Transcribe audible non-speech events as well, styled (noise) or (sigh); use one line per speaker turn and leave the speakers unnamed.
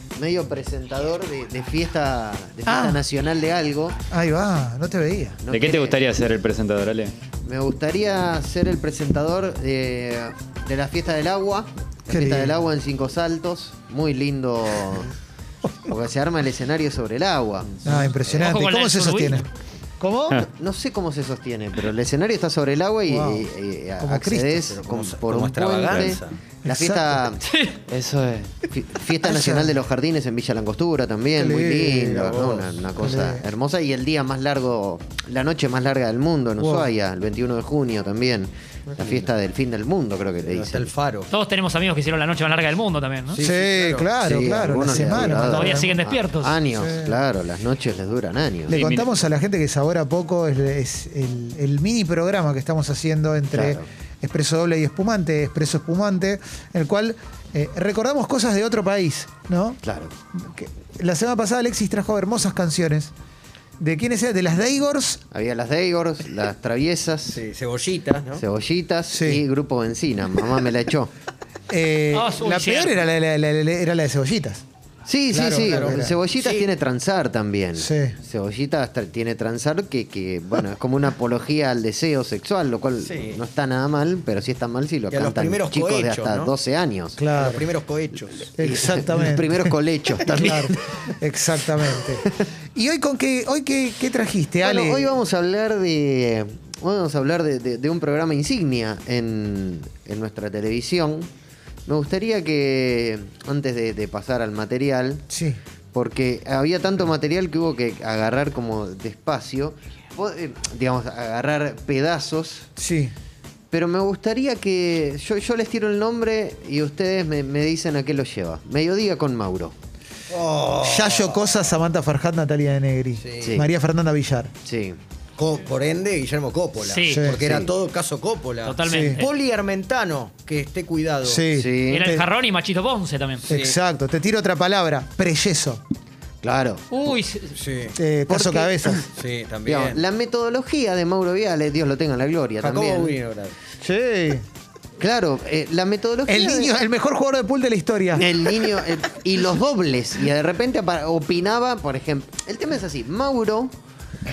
medio presentador de, de fiesta de fiesta
Ah.
nacional de algo.
(laughs) Ahí va, no te veía.
No
¿De qué te
quiere-
gustaría ser el presentador, Ale?
Me gustaría ser el presentador de, de la fiesta del agua. La
Qué
fiesta
lindo.
del agua en Cinco Saltos.
(laughs)
Muy lindo. Porque se arma el escenario sobre el agua.
Ah, impresionante.
Ojo con la
¿Cómo se
Surubí.
sostiene? ¿Cómo?
No sé cómo se sostiene, pero el escenario está sobre el agua y,
Wow.
y- y
Como
accedes
Cristo, pero como-
con- por
como
un puente.
extravaganza.
La fiesta,
Eso es.
fi- fiesta
Esa.
Nacional de los Jardines en Villa Langostura también,
Qué
muy
lindo,
lindo, ¿no?
vos.
una, una cosa
Qué lindo.
hermosa. Y el día más largo, la noche más larga del mundo en
Wow.
Ushuaia, el 21 de junio también. La fiesta del fin del mundo, creo que le
Hasta
dicen.
el faro.
Todos tenemos amigos que hicieron la noche más larga del mundo también, ¿no?
Sí,
Sí, sí,
claro,
Sí,
claro.
algunos
La
les dura-
semana.
Todavía siguen despiertos.
a- Años,
Sí.
claro, las noches les duran años.
Le
Sí,
contamos a la gente que Sabor a Poco es, es el, el mini programa que estamos haciendo entre
Claro.
Expreso Doble y Espumante, Expreso Espumante, en el cual eh, recordamos cosas de otro país, ¿no?
Claro.
Que- la semana pasada Alexis trajo hermosas canciones. ¿De quiénes eran? De las Daigors.
Había las Daigors, las traviesas,
Sí, cebollitas, ¿no?
cebollitas
Sí.
y grupo Benzina. Mamá me la echó.
eh,
Ah, soy
la
cierto.
peor era la, la- la- la- era la de Cebollitas.
Sí,
Claro,
sí, sí.
claro, claro.
Cebollitas
Sí.
tiene transar también.
Sí.
Cebollitas tra- tiene transar que, que, bueno, es como una apología al deseo sexual, lo cual
Sí.
no está nada mal, pero sí está mal si lo
Y a los
cantan
primeros
chicos de
cohechos,
hasta
¿no?
12 años.
Los
(laughs)
primeros cohechos.
Exactamente.
Los primeros
(laughs)
colechos también.
Claro, exactamente. (laughs) ¿Y hoy con qué, hoy qué, qué trajiste,
Bueno,
Ale?
hoy vamos a hablar de. hoy vamos a hablar de, de- de un programa insignia en, en nuestra televisión. Me gustaría que, antes de, de pasar al material,
Sí.
porque había tanto material que hubo que agarrar como despacio, po- eh, digamos, agarrar pedazos.
Sí.
Pero me gustaría que. Yo, yo les tiro el nombre y ustedes me, me dicen a qué lo lleva. Mediodía con Mauro. Oh.
Yayo Cosa, Samantha Farhat, Natalia de Negri.
Sí.
María Fernanda Villar.
Sí.
Co- por ende, Guillermo Coppola.
Sí.
Porque
Sí.
era
Sí.
todo caso Coppola.
Totalmente.
Poli Armentano, que esté cuidado.
Sí.
Sí.
Era el jarrón y Machito Ponce también.
Exacto. Te tiro otra palabra. Preyeso.
Claro.
Uy, se-
Sí,
Eh,
¿Por
caso
qué?
Cabezas.
(laughs)
sí, también.
Digamos, la metodología de Mauro Viale, Dios lo tenga en la gloria
Jacobo
también.
Winograd.
Sí.
Claro, eh, la metodología.
El
de- (laughs)
niño, el mejor jugador de pool de la historia.
El niño. eh, y los dobles. Y de repente apa- opinaba, por ejemplo. El tema es así: Mauro,